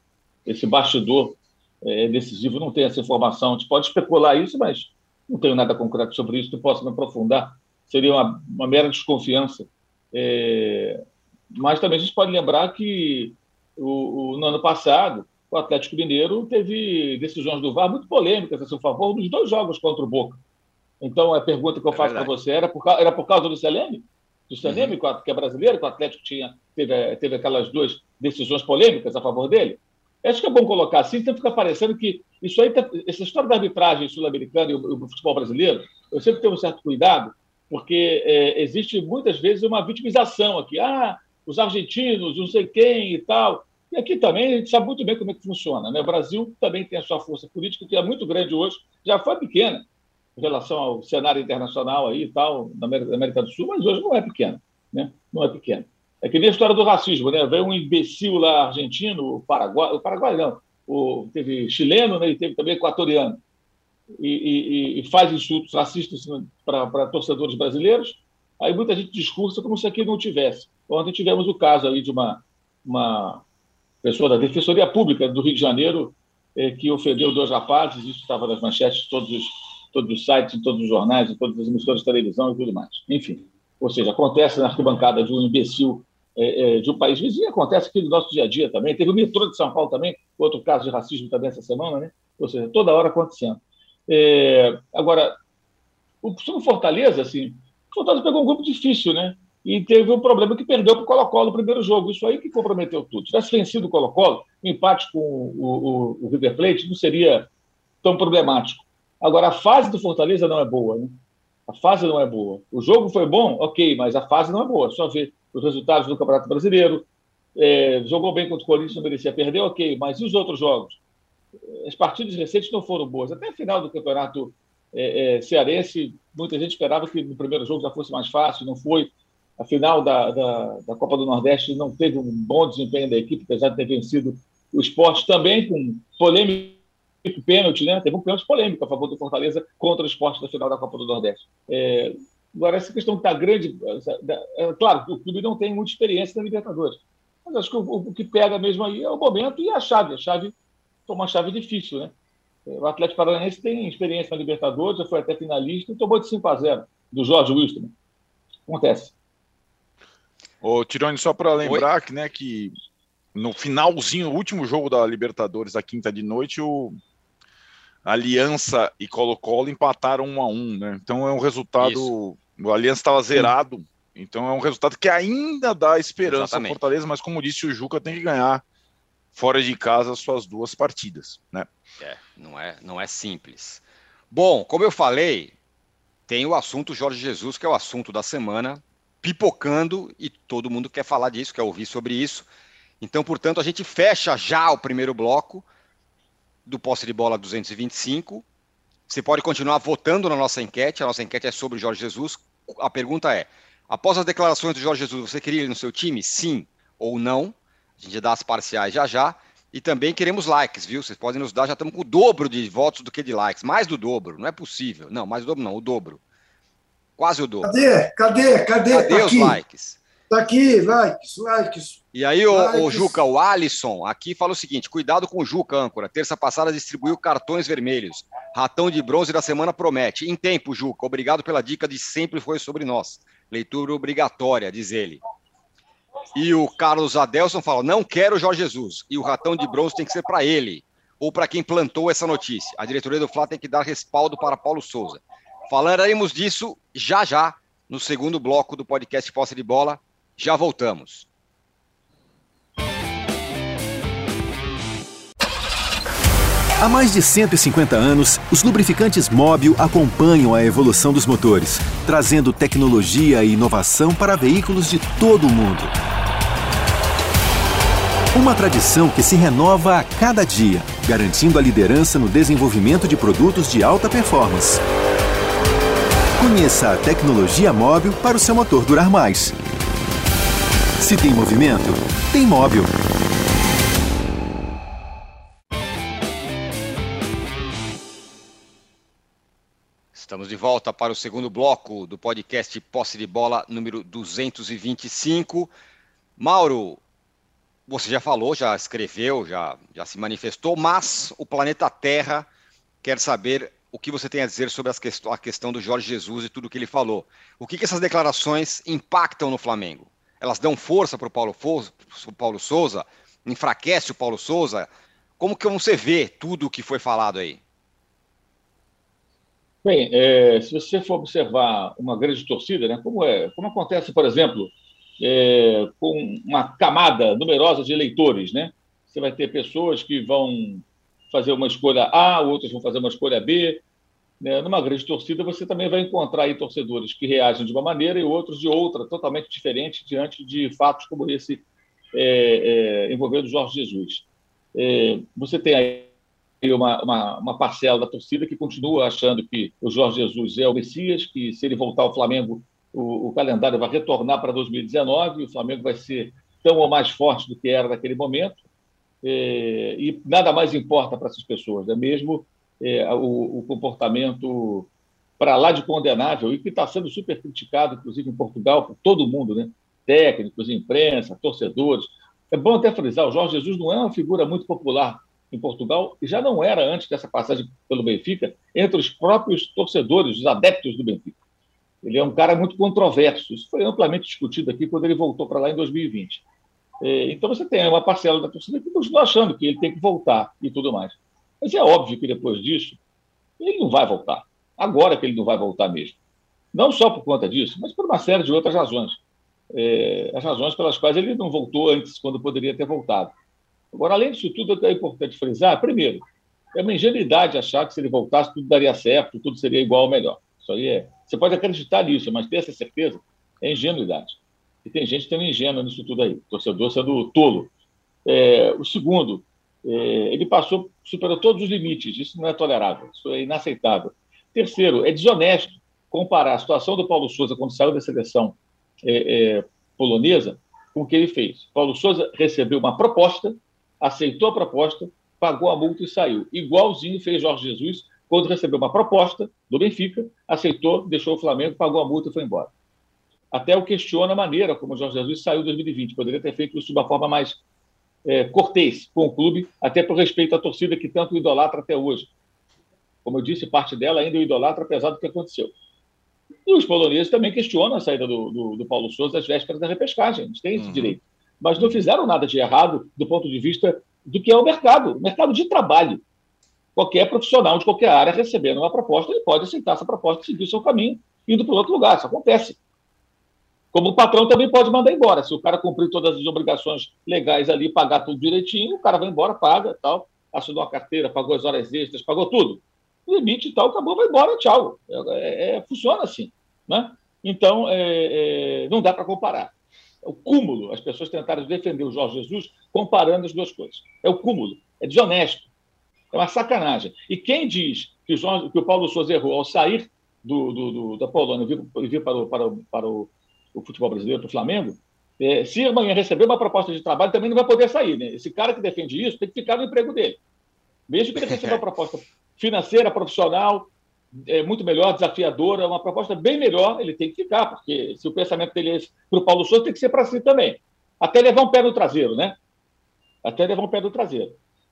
esse bastidor é decisivo, não tem essa informação. A gente pode especular isso, mas não tenho nada concreto sobre isso, não posso me aprofundar seria uma, uma mera desconfiança. É, mas também a gente pode lembrar que o, o, no ano passado o Atlético Mineiro teve decisões do VAR muito polêmicas a seu favor nos dois jogos contra o Boca. Então, a pergunta que eu é faço para você era por, era por causa do Selene? Do Selene, uhum. que é brasileiro, que o Atlético tinha, teve, teve aquelas duas decisões polêmicas a favor dele? Acho que é bom colocar assim, então fica parecendo que isso aí, tá, essa história da arbitragem sul-americana e o, o futebol brasileiro, eu sempre tenho um certo cuidado, porque é, existe muitas vezes uma vitimização aqui. Ah, os argentinos, não sei quem e tal. E aqui também a gente sabe muito bem como é que funciona. Né? O Brasil também tem a sua força política, que é muito grande hoje, já foi pequena em relação ao cenário internacional aí e tal, na América do Sul, mas hoje não é pequena. Né? Não é pequena. É que nem a história do racismo, né? Veio um imbecil lá argentino, o Paraguai, o Paraguai não, o, teve chileno né? e teve também equatoriano e, e, e faz insultos racistas para torcedores brasileiros, aí muita gente discursa como se aqui não tivesse. Ontem tivemos o caso aí de uma, uma pessoa da Defensoria Pública do Rio de Janeiro eh, que ofendeu dois rapazes, isso estava nas manchetes de todos os, todos os sites, em todos os jornais, em todas as emissoras de televisão e tudo mais. Enfim, ou seja, acontece na arquibancada de um imbecil eh, eh, de um país vizinho, acontece aqui no nosso dia a dia também. Teve o metrô de São Paulo também, outro caso de racismo também essa semana, né? Ou seja, toda hora acontecendo. Agora, o, sobre Fortaleza, assim, Fortaleza pegou um grupo difícil, né? E teve um problema que perdeu para o Colo-Colo no primeiro jogo. Isso aí que comprometeu tudo. Se tivesse vencido o Colo-Colo, o empate com o, o, o, River Plate não seria tão problemático. Agora, a fase do Fortaleza não é boa, né? A fase não é boa. O jogo foi bom, ok, mas a fase não é boa. Só ver os resultados do Campeonato Brasileiro. É, jogou bem contra o Corinthians, não merecia perder, ok, mas e os outros jogos? as partidas recentes não foram boas. Até a final do campeonato é, é, cearense, muita gente esperava que no primeiro jogo já fosse mais fácil, não foi. A final da, da, da Copa do Nordeste não teve um bom desempenho da equipe, apesar de ter vencido o esporte também com polêmico pênalti, né? Teve um pênalti polêmico a favor do Fortaleza contra o esporte na final da Copa do Nordeste. É, agora, essa questão que está grande, é, claro, o clube não tem muita experiência na Libertadores, mas acho que o, o, que pega mesmo aí é o momento e a chave. A chave foi uma chave difícil, né? O Atlético Paranaense tem experiência na Libertadores, já foi até finalista e tomou de 5 a 0 do Jorge Wilson. Acontece. Ô, Tirone, só para lembrar que, né, que no finalzinho, o último jogo da Libertadores, da quinta de noite, o Aliança e Colo-Colo empataram um a um, né? Então é um resultado. Isso. O Aliança estava zerado, então é um resultado que ainda dá esperança ao Fortaleza, mas como disse o Juca, tem que ganhar fora de casa suas duas partidas, né? É, não é, não é simples. Bom, como eu falei, tem o assunto Jorge Jesus, que é o assunto da semana, pipocando e todo mundo quer falar disso, quer ouvir sobre isso. Então, portanto, a gente fecha já o primeiro bloco do posse de bola 225. Você pode continuar votando na nossa enquete. A nossa enquete é sobre Jorge Jesus. A pergunta é: após as declarações do Jorge Jesus, você queria ele no seu time? Sim ou não? A gente dá as parciais já já. E também queremos likes, viu? Vocês podem nos dar, já estamos com o dobro de votos do que de likes. Mais do dobro, não é possível. Não, mais do dobro não, o dobro. Quase o dobro. Cadê? Cadê? Cadê? Cadê tá os aqui. likes? Tá aqui, likes, likes. E aí, o, o, Juca, o Alisson aqui fala o seguinte: cuidado com o Juca, âncora. Terça passada distribuiu cartões vermelhos. Ratão de bronze da semana promete. Em tempo, Juca. Obrigado pela dica de sempre foi sobre nós. Leitura obrigatória, diz ele. E o Carlos Adelson fala: não quero o Jorge Jesus. E o ratão de bronze tem que ser para ele, ou para quem plantou essa notícia. A diretoria do Flá tem que dar respaldo para Paulo Souza. Falaremos disso já já, no segundo bloco do podcast Posse de Bola. Já voltamos. Há mais de 150 anos, os lubrificantes Móbil acompanham a evolução dos motores, trazendo tecnologia e inovação para veículos de todo o mundo. Uma tradição que se renova a cada dia, garantindo a liderança no desenvolvimento de produtos de alta performance. Conheça a tecnologia móvel para o seu motor durar mais. Se tem movimento, tem móvel. Estamos de volta para o segundo bloco do podcast Posse de Bola número 225. Mauro, você já falou, já escreveu, já, já se manifestou, mas o planeta Terra quer saber o que você tem a dizer sobre quest a questão do Jorge Jesus e tudo que ele falou. O que, que essas declarações impactam no Flamengo? Elas dão força para o Paulo, Paulo Souza? Enfraquece o Paulo Souza? Como que você vê tudo o que foi falado aí? Bem, é, se você for observar uma grande torcida, né, como, é, como acontece, por exemplo, é, com uma camada numerosa de eleitores, né? Você vai ter pessoas que vão fazer uma escolha A, outras vão fazer uma escolha B. Né? Numa grande torcida, você também vai encontrar aí torcedores que reagem de uma maneira e outros de outra, totalmente diferente diante de fatos como esse é, é, envolvendo Jorge Jesus. É, você tem aí uma, uma, uma, parcela da torcida que continua achando que o Jorge Jesus é o Messias, que se ele voltar ao Flamengo, o, o calendário vai retornar para 2019 e o Flamengo vai ser tão ou mais forte do que era naquele momento. É, e nada mais importa para essas pessoas, é mesmo é, o, o, comportamento para lá de condenável e que está sendo super criticado, inclusive em Portugal, por todo mundo, né? técnicos, imprensa, torcedores. É bom até frisar, o Jorge Jesus não é uma figura muito popular em Portugal, e já não era antes dessa passagem pelo Benfica, entre os próprios torcedores, os adeptos do Benfica. Ele é um cara muito controverso. Isso foi amplamente discutido aqui quando ele voltou para lá em 2020. É, então você tem uma parcela da torcida que continua achando que ele tem que voltar e tudo mais. Mas é óbvio que depois disso, ele não vai voltar. Agora que ele não vai voltar mesmo. Não só por conta disso, mas por uma série de outras razões. É, as razões pelas quais ele não voltou antes, quando poderia ter voltado. Agora, além disso tudo, é importante frisar, primeiro, é uma ingenuidade achar que se ele voltasse tudo daria certo, tudo seria igual ou melhor. Isso aí é. Você pode acreditar nisso, mas ter essa certeza é ingenuidade. E tem gente sendo ingênua nisso tudo aí, torcedor sendo tolo. É, o segundo, é, ele passou, superou todos os limites, isso não é tolerável, isso é inaceitável. Terceiro, é desonesto comparar a situação do Paulo Souza quando saiu da seleção é, é polonesa com o que ele fez. Paulo Souza recebeu uma proposta aceitou a proposta, pagou a multa e saiu. Igualzinho fez Jorge Jesus quando recebeu uma proposta do Benfica, aceitou, deixou o Flamengo, pagou a multa e foi embora. Até o questiona a maneira como o Jorge Jesus saiu em 2020. Poderia ter feito isso de uma forma mais é, cortês com o clube, até por respeito à torcida que tanto idolatra até hoje. Como eu disse, parte dela ainda o idolatra, apesar do que aconteceu. E os poloneses também questionam a saída do, do, do Paulo Souza às vésperas da repescagem. Eles têm esse uhum. direito mas não fizeram nada de errado do ponto de vista do que é o mercado, o mercado de trabalho. Qualquer profissional de qualquer área recebendo uma proposta, ele pode aceitar essa proposta e seguir o seu caminho, indo para outro lugar. Isso acontece. Como o patrão também pode mandar embora. Se o cara cumprir todas as obrigações legais ali, pagar tudo direitinho, o cara vai embora, paga tal, assinou a carteira, pagou as horas extras, pagou tudo. Limite e tal, acabou, vai embora, tchau. É, é, funciona assim. Né? Então, é, é não dá para comparar. É o cúmulo. As pessoas tentaram defender o Jorge Jesus comparando as duas coisas. É o cúmulo. É desonesto. É uma sacanagem. E quem diz que o, Jorge, que o Paulo Souza errou ao sair do, do, do da Polônia e vir, para, o, para, o, para o, o futebol brasileiro, para o Flamengo, é, se amanhã receber uma proposta de trabalho, também não vai poder sair. Né? Esse cara que defende isso tem que ficar no emprego dele. Mesmo que ele receba uma proposta financeira, profissional, é muito melhor, desafiadora, uma proposta bem melhor, ele tem que ficar, porque se o pensamento dele é para o Paulo Souza, tem que ser para si também. Até levar um pé no traseiro, né? Até levar um pé no traseiro.